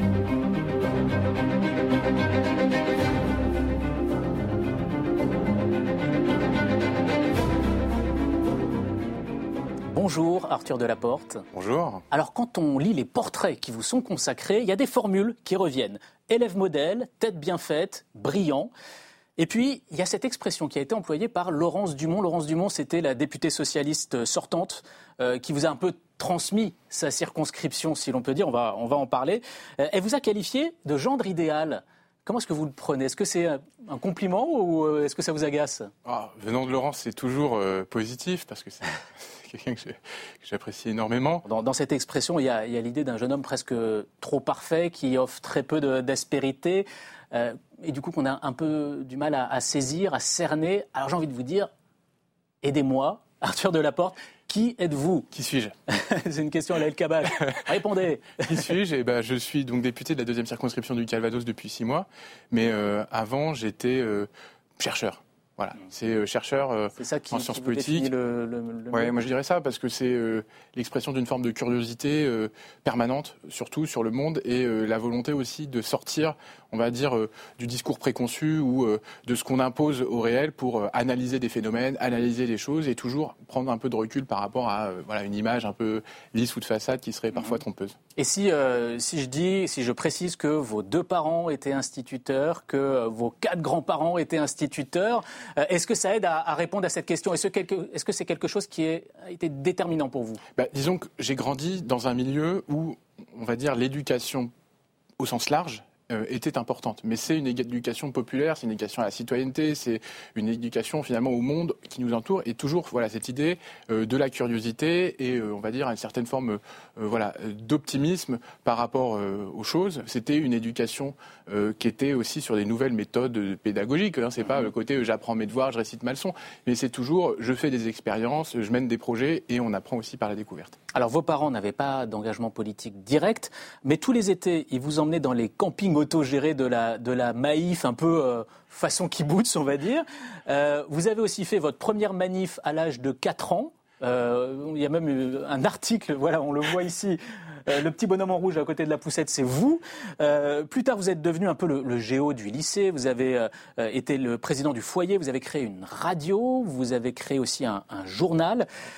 Bonjour Arthur Delaporte. Bonjour. Alors quand on lit les portraits qui vous sont consacrés, il y a des formules qui reviennent. Élève modèle, tête bien faite, brillant. Et puis, il y a cette expression qui a été employée par Laurence Dumont. Laurence Dumont, c'était la députée socialiste sortante euh, qui vous a un peu transmis sa circonscription, si l'on peut dire. On va, on va en parler. Euh, elle vous a qualifié de gendre idéal. Comment est-ce que vous le prenez? Est-ce que c'est un compliment ou euh, est-ce que ça vous agace? Ah, Venant de Laurence, c'est toujours positif parce que c'est quelqu'un que j'apprécie énormément. Dans, cette expression, il y a, l'idée d'un jeune homme presque trop parfait qui offre très peu d'aspérité euh, et du coup qu'on a un peu du mal à, saisir, à cerner. Alors j'ai envie de vous dire, aidez-moi, Arthur Delaporte. Qui êtes-vous Qui suis-je C'est une question à la Kabach. Répondez. Qui suis-je eh ben, Je suis donc député de la deuxième circonscription du Calvados depuis six mois. Mais euh, avant, j'étais euh, chercheur. Voilà, c'est euh, chercheur euh, en sciences politiques. Le, moi je dirais ça parce que c'est euh, l'expression d'une forme de curiosité permanente, surtout sur le monde, et la volonté aussi de sortir, on va dire, du discours préconçu ou de ce qu'on impose au réel pour analyser des phénomènes, analyser les choses et toujours prendre un peu de recul par rapport à voilà une image un peu lisse ou de façade qui serait parfois mhm. trompeuse. Et si si je dis, si je précise que vos deux parents étaient instituteurs, que vos quatre grands-parents étaient instituteurs est-ce que ça aide à, répondre à cette question? Est-ce que c'est quelque chose qui a été déterminant pour vous? Bah, Disons que j'ai grandi dans un milieu où, on va dire, l'éducation au sens large euh, était importante. Mais c'est une éducation populaire, c'est une éducation à la citoyenneté, c'est une éducation finalement au monde qui nous entoure et toujours voilà cette idée euh, de la curiosité et on va dire une certaine forme voilà d'optimisme par rapport aux choses. C'était une éducation euh, qui était aussi sur des nouvelles méthodes pédagogiques. Hein. C'est pas mhm. le côté euh, j'apprends mes devoirs, je récite ma leçon, mais c'est toujours je fais des expériences, je mène des projets et on apprend aussi par la découverte. Alors vos parents n'avaient pas d'engagement politique direct, mais tous les étés, ils vous emmenaient dans les campings autogérés de la, de la Maïf, un peu euh, façon kibbutz, on va dire. vous avez aussi fait votre première manif à l'âge de 4 ans. il y a même un article, voilà, on le voit ici, euh, le petit bonhomme en rouge à côté de la poussette, c'est vous. Euh, plus tard, vous êtes devenu un peu le, géo du lycée. Vous avez euh, été le président du foyer. Vous avez créé une radio. Vous avez créé aussi un, journal.